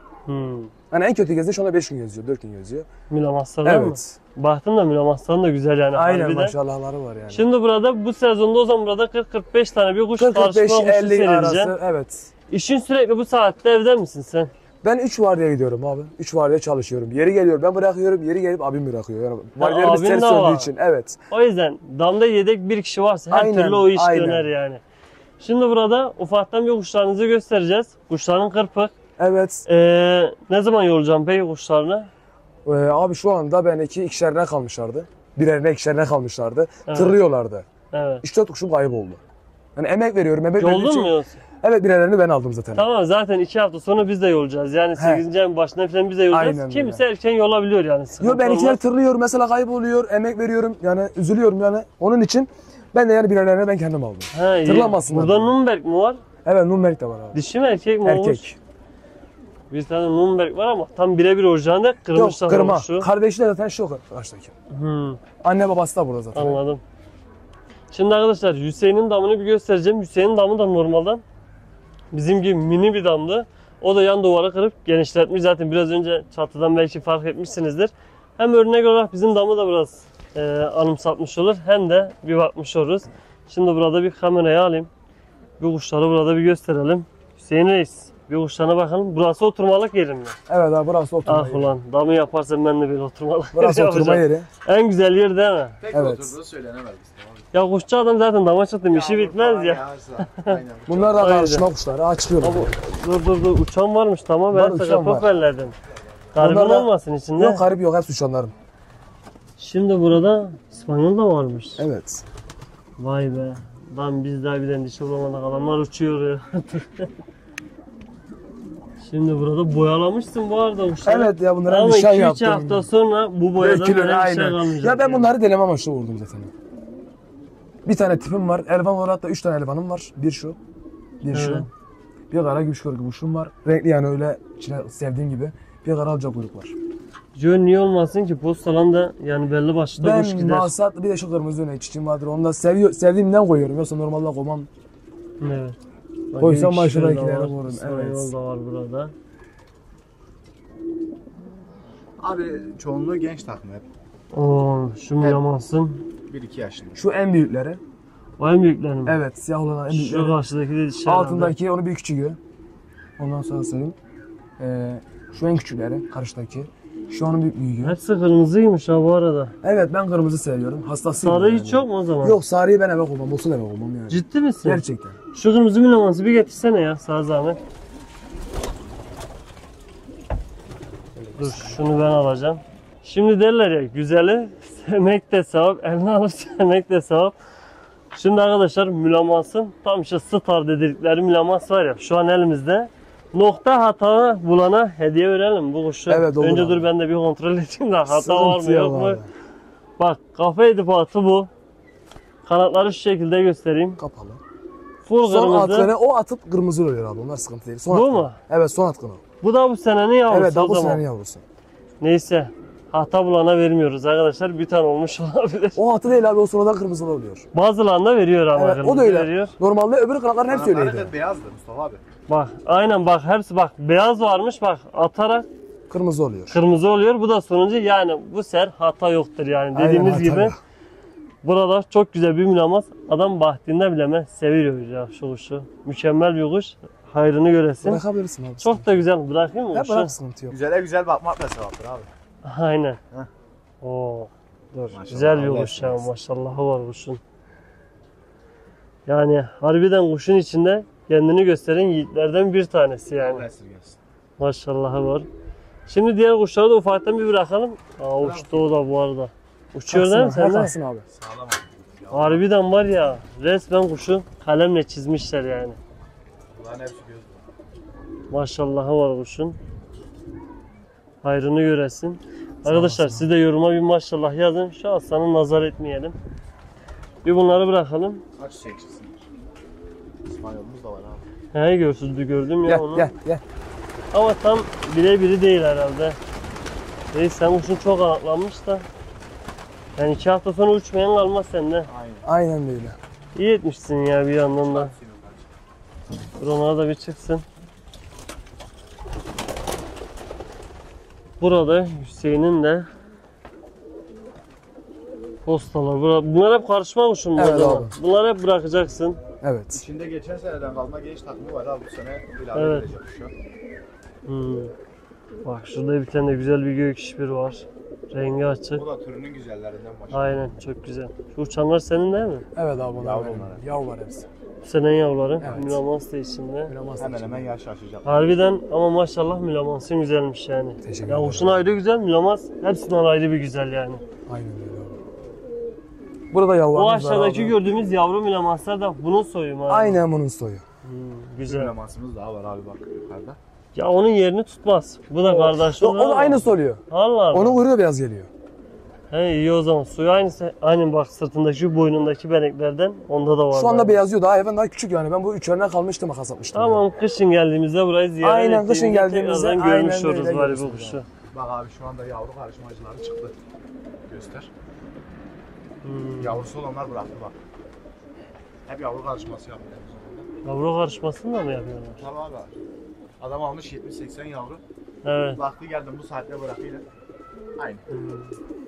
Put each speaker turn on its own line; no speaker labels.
hmm,
Yani en kötü gezdi şu anda 5 gün geziyor, 4 gün geziyor.
mülamaslar mı?
Evet.
Baktım da mülamasların da güzel yani
Aynen
harbiden.
maşallahları var yani.
Şimdi burada bu sezonda o zaman burada 40-45 tane bir kuş karşıma
40-45
kuşu
50
seyredeceğim.
arası evet.
İşin sürekli bu saatte evde misin sen?
Ben 3 vardiya gidiyorum abi. 3 vardiya çalışıyorum. Yeri geliyor ben bırakıyorum, yeri gelip abim bırakıyor. Yani vardiyalarımız
abin
ters
var.
için. Evet.
O yüzden damda yedek bir kişi varsa her
Aynen,
türlü o iş
aynen.
döner yani. Şimdi burada ufaktan bir kuşlarınızı göstereceğiz. Kuşların kırpık.
Evet.
Ee, ne zaman yoracağım peki kuşlarını?
Ee, abi şu anda ben iki ikişerine kalmışlardı. Birerine ikişerine kalmışlardı.
Evet.
Tırlıyorlardı.
Evet.
3-4 kuşum kayıp oldu. Yani emek veriyorum, emek
Yoldun
için-
mu yoksa?
Evet birerlerini ben aldım zaten.
Tamam zaten iki hafta sonra biz de yolacağız. Yani 8. ayın başında falan biz de yolacağız.
Aynen
Kimse erken yolabiliyor yani. Sıkıntı
Yo ben ikiler tırlıyorum mesela kayıp oluyor, emek veriyorum yani üzülüyorum yani. Onun için ben de yani birerlerine ben kendim aldım.
Ha.
Tırlamasınlar
Burada. Nürnberg mi var?
Evet Nürnberg de var abi.
Dişi mi erkek mi olmuş? Bir tane Nürnberg var ama tam birebir orijinalde
Yok
kırmışlar
kırma.
şu.
Kardeşi de zaten şu karşıdaki.
Hmm,
Anne babası da burada zaten.
anladım. Şimdi arkadaşlar Hüseyin'in damını bir göstereceğim. Hüseyin'in damı da normalden bizim gibi mini bir damdı. O da yan duvara kırıp genişletmiş. Zaten biraz önce çatıdan belki fark etmişsinizdir. Hem örnek olarak bizim damı da biraz e, anımsatmış olur. Hem de bir bakmış oluruz. Şimdi burada bir kameraya alayım. Bir kuşları burada bir gösterelim. Hüseyin Reis bir kuşlarına bakalım. Burası oturmalık yerim mi?
Evet abi burası oturma
Ah
yeri.
ulan damı yaparsan ben de böyle oturmalık
Burası
yeri
oturma yeri.
En güzel yer değil mi?
Tek
Evet.
oturduğu söylenemez.
Ya kuşçu adam zaten dama çıktım işi
Yağmur
bitmez ya.
Aynen.
Bunlar da karışma kuşları. Açıklıyorum.
Abi, dur dur dur uçan varmış tamam
Var,
ben sana. Garibin
Bunlar da-
olmasın içinde.
Yok garip yok hepsi uçanlarım.
Şimdi burada İspanyol da varmış.
Evet.
Vay be. Lan biz daha bir dişi bulamadık adamlar uçuyor ya. Şimdi burada boyalamışsın bu arada kuşları.
Evet ya bunlara
Ama
nişan
2-3
yaptım.
hafta sonra bu boyadan
Dökülür
böyle bir şey
aynen.
kalmayacak.
Ya ben bunları deneme amaçlı vurdum zaten. Bir tane tipim var. Elvan olarak da 3 tane elvanım var. Bir şu. Bir şu.
Evet.
Bir kara gümüş kırgı kuşum var. Renkli yani öyle içine sevdiğim gibi. Bir kara alacak kuyruk var.
Diyor niye olmasın ki postalan da yani belli başlı kuş
Ben
gider.
bir de şu kırmızı öne çiçeğim vardır. Onu da seviyor, sevdiğimden koyuyorum. Yoksa normalde koymam.
Evet.
Koysam vururum,
İspanyol
evet.
da var burada.
Abi çoğunluğu genç takım hep.
Oo, şu milamansın.
1-2 yaşında.
Şu en büyükleri.
O en büyüklerim.
Evet siyah olan en
Şu
büyükleri.
karşıdaki de dişi
Altındaki onu bir küçüğü. Ondan sonra söyleyeyim. Ee, şu en küçükleri karşıdaki. Şu onun bir büyüğü.
Hepsi kırmızıymış ha bu arada.
Evet ben kırmızı seviyorum. Hastasıyım.
Sarı
yani.
hiç yok mu o zaman?
Yok sarıyı ben eve koymam. Olsun eve koymam yani.
Ciddi misin?
Gerçekten.
Şu kırmızı milamansı bir getirsene ya sağ zahmet. Dur şunu ben alacağım. Şimdi derler ya güzeli sevmek de sevap, eline alıp sevmek de sevap. Şimdi arkadaşlar mülamansın tam işte star dedikleri mülamans var ya şu an elimizde. Nokta hata bulana hediye verelim bu kuşu.
Evet, olur
Önce
abi.
dur ben de bir kontrol edeyim de hata var mı
Sıkıntı
yok mu?
abi.
Bak kafa edibatı bu. Kanatları şu şekilde göstereyim.
Kapalı.
Full
Son
kırmızı.
atkını o atıp kırmızı oluyor abi. Onlar sıkıntı değil. Son
Bu
atkını.
mu?
Evet son atkını.
Bu da bu senenin yavrusu
Evet
o
bu
zaman.
senenin yavrusu.
Neyse. Hata bulana vermiyoruz arkadaşlar. Bir tane olmuş olabilir.
O atı değil abi o sonradan kırmızılı oluyor.
Bazılarında veriyor ama
Evet o
kırmızı
da öyle.
veriyor.
Normalde öbür kanatların hepsi
Kanatları
öyleydi.
da beyazdı Mustafa abi.
Bak aynen bak hepsi bak beyaz varmış bak atarak
Kırmızı oluyor.
kırmızı oluyor. Bu da sonuncu yani bu ser hata yoktur yani
Aynen,
dediğimiz
hata
gibi.
yok.
Burada çok güzel bir mülamaz. Adam bahtinde bileme seviyor ya şu kuşu. Mükemmel bir kuş. Hayrını göresin.
Bırakabilirsin abi.
Çok da güzel. Bırakayım mı kuşu?
bırak sıkıntı yok.
Güzele güzel bakmak da sevaptır abi.
Aynen.
Heh.
Oo. Dur.
Maşallah,
Güzel bir
Allah
kuş ya.
esirgesin.
Maşallahı var kuşun. Yani harbiden kuşun içinde kendini gösteren yiğitlerden bir tanesi yani. Maşallahı var. Şimdi diğer kuşları da ufaktan bir bırakalım. Aa uçtu o da bu arada. Uçuyor değil mi sen de?
kalksın abi.
Sağlam.
Harbiden var ya resmen kuşu kalemle çizmişler yani.
Bunların hepsi göz.
Maşallahı var kuşun. Hayrını göresin. Arkadaşlar siz de yoruma bir maşallah yazın. Şu aslanı nazar etmeyelim. Bir bunları bırakalım.
Kaç çiçekçisin? İspanyolumuz da var abi.
He görsüzdü gördüm ya
Gel
onu.
gel gel.
Ama tam birebiri değil herhalde. Reis sen kuşun çok kanatlanmış da. Yani iki hafta sonra uçmayan kalmaz sende.
Aynen.
Aynen böyle.
İyi etmişsin ya bir yandan da. Onlara da bir çıksın. Burada Hüseyin'in de postalar. Bunlar hep karışma kuşum
Evet.
Bunları hep bırakacaksın.
Evet.
İçinde geçen seneden kalma genç takımı var abi bu sene ilave
Evet.
şu.
Hmm. Bak şurada bir tane de güzel bir gök işbir var. Rengi açık.
Bu da türünün güzellerinden maşallah.
Aynen çok güzel. Şu uçanlar senin değil mi?
Evet abi onlar
Yavru
benim. Yavrular hepsi.
Senin yavruların.
Evet.
Mülamans da içinde.
Bilemez
Hemen hemen yaş açacak.
Harbiden ama maşallah Mülamans'ın güzelmiş yani.
Teşekkür
Ya
ederim.
kuşun ayrı güzel, Mülamans hepsinden ayrı bir güzel yani.
Aynen öyle abi. Burada yavrularımız
O
var
aşağıdaki
abi.
gördüğümüz yavru Mülamanslar da bunun soyu mu abi?
Aynen bunun soyu.
Hmm, güzel.
romansımız daha var abi bak yukarıda.
Ya onun yerini tutmaz. Bu da kardeş
O, o da aynısı oluyor.
Allah Allah.
Onun kuyruğu beyaz geliyor.
He. İyi o zaman. Suyu aynı, aynı bak sırtındaki boynundaki beneklerden onda da var.
Şu anda
yani.
beyazıyor. Daha hayvan daha küçük yani. Ben bu üçerine kalmıştım makas atmıştım. yani.
Tamam kışın geldiğimizde burayı ziyaret
Aynen, kışın geldiğimizde aynen
görmüş oluruz bari bu kuşu.
Bak abi şu anda yavru karışmacıları çıktı. Göster.
Hmm.
Yavrusu olanlar bıraktı bak. Hep yavru karışması yapıyor.
Yavru karışmasını da mı yapıyorlar?
Tabii abi. Adam almış 70-80 yavru.
Evet.
Vakti geldim bu saatte bırakıyla. Aynı.